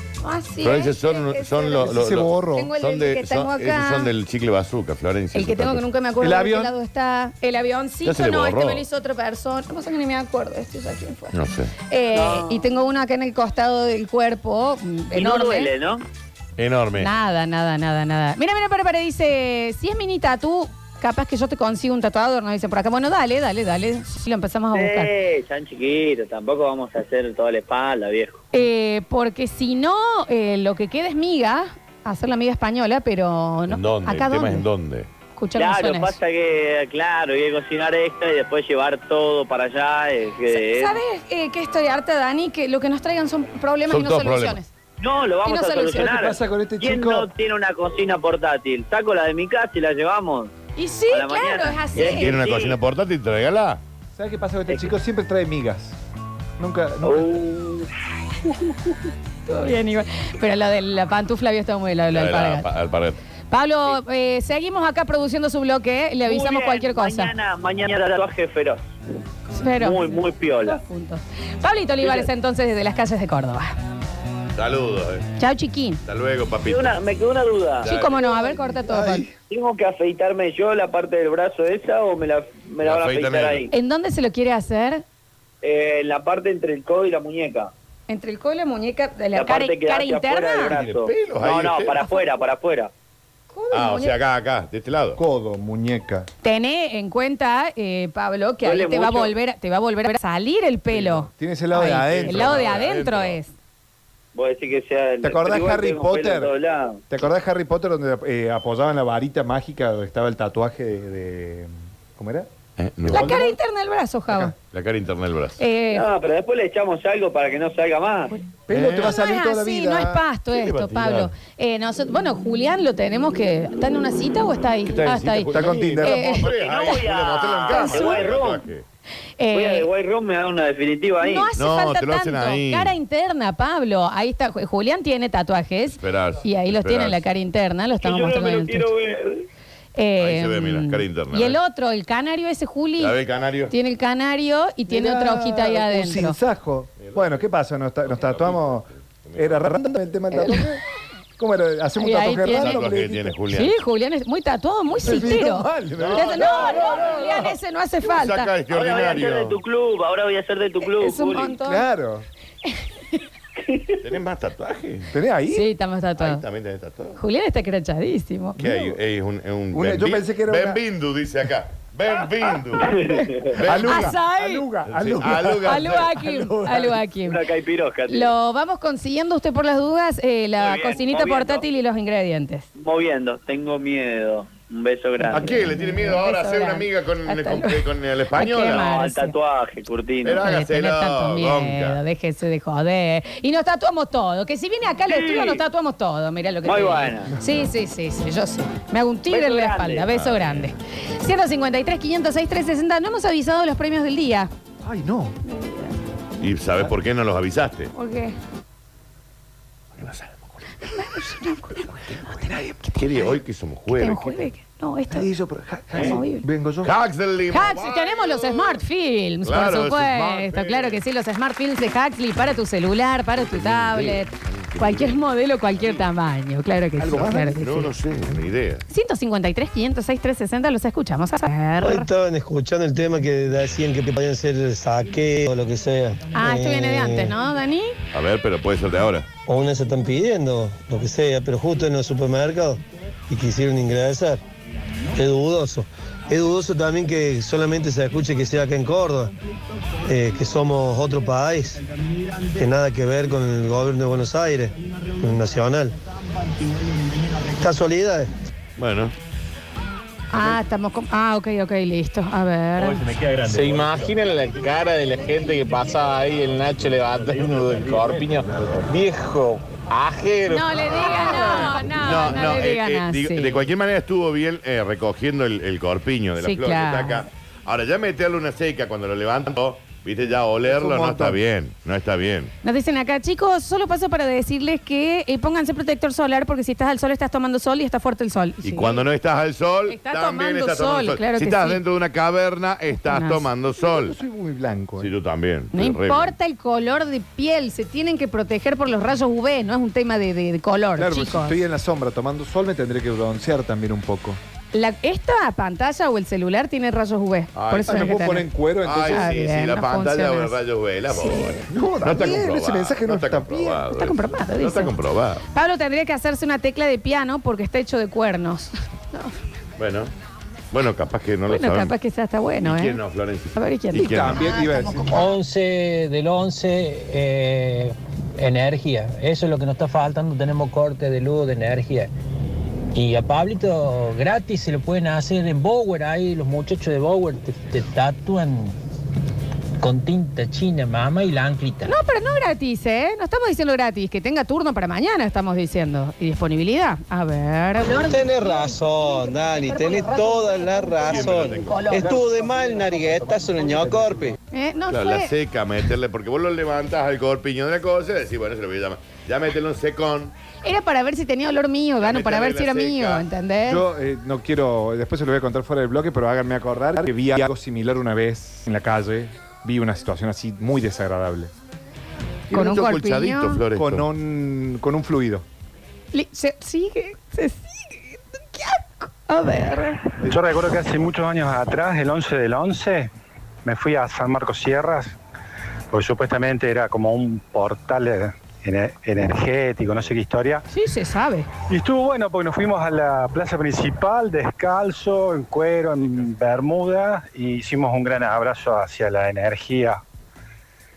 Ah, ¿eh? Así Florencia, es, son, ese- son los. Ese borro. Tengo el son del de, que tengo son- acá. esos son del chicle bazooka, Florencia. El que esos tengo que tatuajes. nunca me acuerdo ¿El de avión? qué lado está. El avioncito, Ya se le no, este borró. me lo hizo otra persona. No pasa que ni me acuerdo, este ya quién fue. No sé. Eh, No. Y tengo uno acá en el costado del cuerpo, mm, Y enorme. no duele, ¿no? Enorme. Nada, nada, nada, nada. Mira, mira, para, para, dice, si es mini tatu, capaz que yo te consigo un tatuador, nos dicen por acá. Bueno, dale, dale, dale, si lo empezamos a buscar. Sí, tan chiquito, tampoco vamos a hacer toda la espalda, viejo. Eh, porque si no, eh, lo que queda es miga, hacer la miga española, pero no. ¿En dónde? ¿Acá el tema es en dónde? dónde. Escuchá cómo Claro, suena eso. pasa que, claro, hay que cocinar extra y después llevar todo para allá. eh, que- ¿Sabes eh, que estoy harta, Dani? Que lo que nos traigan son problemas Son y no todos soluciones. No, lo Y vamos no a soluciona. solucionar. ¿Qué pasa con este ¿Quién chico? no tiene una cocina portátil? Saco la de mi casa y la llevamos. Y sí, A la claro, mañana. es así. Y ahí ¿Tiene una Sí. cocina portátil? Tráigala. ¿Sabes qué pasa con este chico? Siempre trae migas. Nunca, nunca. Uh, Todo bien, igual. Pero lo de la pantufla había estado muy la, la Tráigala alpargata. pa- al pared. Pablo, eh, seguimos acá produciendo su bloque, ¿eh? le avisamos muy bien, cualquier cosa. Mañana, mañana tatuaje feroz. Pero- Muy, muy piola. Dos puntos. Pablito Olivares, entonces, desde las calles de Córdoba. Saludos. eh. Chao, chiquín. Hasta luego, Me papito. quedó una, me quedó una duda. Sí, cómo no. A ver, corta todo. Pablo. Ay, ¿Tengo que afeitarme yo la parte del brazo esa o me la, me La la van a afeitan afeitar ahí? ellos. ¿En dónde se lo quiere hacer? Eh, en la parte entre el codo y la muñeca. Entre el codo y la muñeca, de la, la cara, parte que cara hacia afuera del interna. brazo. Tiene pelos No, ahí, no, usted. para afuera, para afuera. Codo y Ah, o sea, muñeca. acá, acá, de este lado. codo, muñeca. Tené en cuenta, eh, Pablo, que ahí Duele te va, a mucho. volver, a- te va a volver a salir el pelo. Tienes el lado de Ahí, adentro. El lado de El lado de adentro es. adentro. Vos decís que sea el. ¿Te acordás pero igual Harry tengo pelo Potter? en todos lados. ¿Te acordás de Harry Potter donde eh, apoyaban la varita mágica donde estaba el tatuaje de. de- ¿Cómo era? Eh, no. La cara interna del brazo, Java. Acá. La cara interna del brazo. Eh, No, pero después le echamos algo para que no salga más. Pero te va no a salir es toda la así, vida. no es pasto Sí, esto, va a tirar. Pablo. Eh, nosotros- bueno, Julián lo tenemos que... ¿Está en una cita o está ahí? en Ah, cita, está ahí. Julián? Está con Tinder. Eh, Ahí, porque no voy a- le mostré la cámara, Te voy el a room. tatuaje. Voy a Eh, de White Room, me da una definitiva ahí. No hace No, falta te lo hacen tanto. ahí. Cara interna, Pablo. Ahí está. Ju- Julián tiene tatuajes. Esperás, y ahí los esperás. tiene en la cara interna. Lo Que estamos yo no mostrando me en lo el quiero Twitch. ver. Eh, mm, Ahí se ve, mira, cara interna, Y el ¿ves? otro, el canario ese, Juli. ¿La ve el canario? Tiene el canario y tiene Mirá, otra hojita ahí un adentro. sinsajo. Bueno, ¿qué pasa? Nos, ta- nos tatuamos. Era random el tema del tatuaje. ¿Cómo era? Hacemos un Eh. Ahí, ahí tatuaje tiene. raro. Tatuaje pero que tiene dijiste- Julián. Sí, Julián es muy tatuado, muy Me vino citero. mal, me no, vino no, mal. no, Julián, ese no hace Saca falta. este Ahora voy a ser de ordinario. tu club, ahora voy a ser de tu club. Es un Juli. montón. Claro. ¿Tenés más tatuajes? ¿Tenés ahí? Sí, está más Ahí tatuado. también tenés tatuajes. Julián está crachadísimo. ¿Qué hay? Ey, Es un, es un Una- yo Benvi- pensé que era una- Benvindu, dice acá. Benvindu. Ah, Aluga, Azaí. aluga, Sí, aluga. aluga. Aló Akim, Aló, aló Akim. Una caipirosca. tío. Lo vamos consiguiendo usted por las dudas, eh, la Muy bien, cocinita moviendo. portátil y los ingredientes. Moviendo, tengo miedo. Un beso grande. ¿A qué le tiene miedo ahora hacer una amiga con, Ah, Hasta con, luego. con el ¿A qué español? más? No, el tatuaje, Curtino. Era- Deje de Hágase tener la tanto miedo, bronca. déjese de joder. Y nos tatuamos todo, que si viene acá al Sí. estudio nos tatuamos todo, mirá lo que Muy te digo. buena. Sí, sí, sí, sí, yo sé. Me hago un tigre Beso en la grande. Ah. espalda, beso grande. 153, 506, 360, no hemos avisado de los premios del día. Ay, no. ¿Y sabes por qué no los avisaste? ¿Por qué? ¿Quiere hoy que somos jueves? ¿Tengo jueves? No, esto... Nadie hizo, pero ja- ja- movible. vengo yo. Hacks del Lima. Huxley, tenemos los Smart Films, Claro, por los Smart supuesto. Films. Claro que sí, los Smart Films de Huxley para tu celular, para tu tablet, cualquier modelo, cualquier tamaño. Claro que sí, ¿Algo más, claro que No, sí. no sé, ni idea. 153, 506, 360, los escuchamos. A Hoy ver. estaban escuchando el tema que decían que te podían ser saqueo o lo que sea. Ah, esto viene de Eh, antes, ¿no, Dani? A ver, pero puede ser de ahora. O una se están pidiendo, lo que sea, pero justo en los supermercados y quisieron ingresar. Es dudoso. Es dudoso también que solamente se escuche que sea acá en Córdoba, eh, que somos otro país, que nada que ver con el gobierno de Buenos Aires, con el nacional. Casualidades. Bueno, Ah, estamos con... Ah, ok, ok, listo. A ver. ¿Se imaginan la cara de la gente que pasaba ahí el Nacho levantando del corpiño? Viejo, ajero. No le digan, no, no, no, le eh, digan eh, así. digo, de cualquier manera estuvo bien eh, recogiendo el, el corpiño de la Sí, flor que está claro. acá. Ahora, ya meterle una seca cuando lo levanto, viste, ya olerlo Es un no montón. está bien, no está bien. Nos dicen acá, chicos, solo paso para decirles que eh, pónganse protector solar porque si estás al sol estás tomando sol y está fuerte el sol. Y Sí. cuando no estás al sol, Está también tomando estás tomando sol, sol. claro si que estás sí. dentro de una caverna, estás Tenaz. tomando Yo sol. soy muy blanco. Sí, eh. tú también. No Te re- importa el color de piel, se tienen que proteger por los rayos UV, no es un tema de, de- de color, Claro, porque pues, si chicos. estoy en la sombra tomando sol, me tendré que broncear también un poco. La- esta pantalla o el celular tiene rayos UV. Ay, por eso Ah, hay ¿Me que puedo tener. poner en cuero? Entonces, Ay, Está sí, bien, sí, la no pantalla funciona de rayos vela, No, Daniel, ese mensaje no está comprobado. eh. bien. No está comprobado, No dice. está comprobado. Pablo tendría que hacerse una tecla de piano porque está hecho de cuernos. Bueno, bueno, capaz que no bueno, lo saben. capaz que sea está bueno, ¿Y ¿eh? quién no, Florencia? A ver, ¿y quién? ¿Y quién no? también iba a decir. 11 del 11, eh, energía. Eso es lo que nos está faltando. Tenemos corte de luz, de energía. Y a Pablito gratis se lo pueden hacer en Bower. Ahí los muchachos de Bower te, te tatúan con tinta china, mamá y láncrita. No, pero no gratis, ¿eh? No estamos diciendo gratis, que tenga turno para mañana, estamos diciendo. Y disponibilidad. A ver. Tenés razón, Dani, tenés toda la razón. Estuvo de mal nariguetazo en el ño Corpi. Eh, No Claro, fue- la seca, meterle, porque vos lo levantas al corpiño de la cosa y decís, bueno, se lo voy a llamar. Ya meterle un secón. Era para ver si tenía olor mío, Dano, para ver si era meterle mío, la seca. ¿entendés? Yo eh, no quiero, después se lo voy a contar fuera del bloque, pero háganme acordar que vi algo similar una vez en la calle. Vi una situación así muy desagradable. Con un Mucho corpiño. colchadito, Flores. Con un, con un fluido. Li- Se sigue, se sigue. ¡Qué asco! A ver. Yo recuerdo que hace muchos años atrás, el 11 del 11, me fui a San Marcos Sierras, porque supuestamente era como un portal eh, ener- energético, no sé qué historia. Sí, se sabe. Y estuvo bueno porque nos fuimos a la plaza principal, descalzo, en cuero, en bermuda, y hicimos un gran abrazo hacia la energía.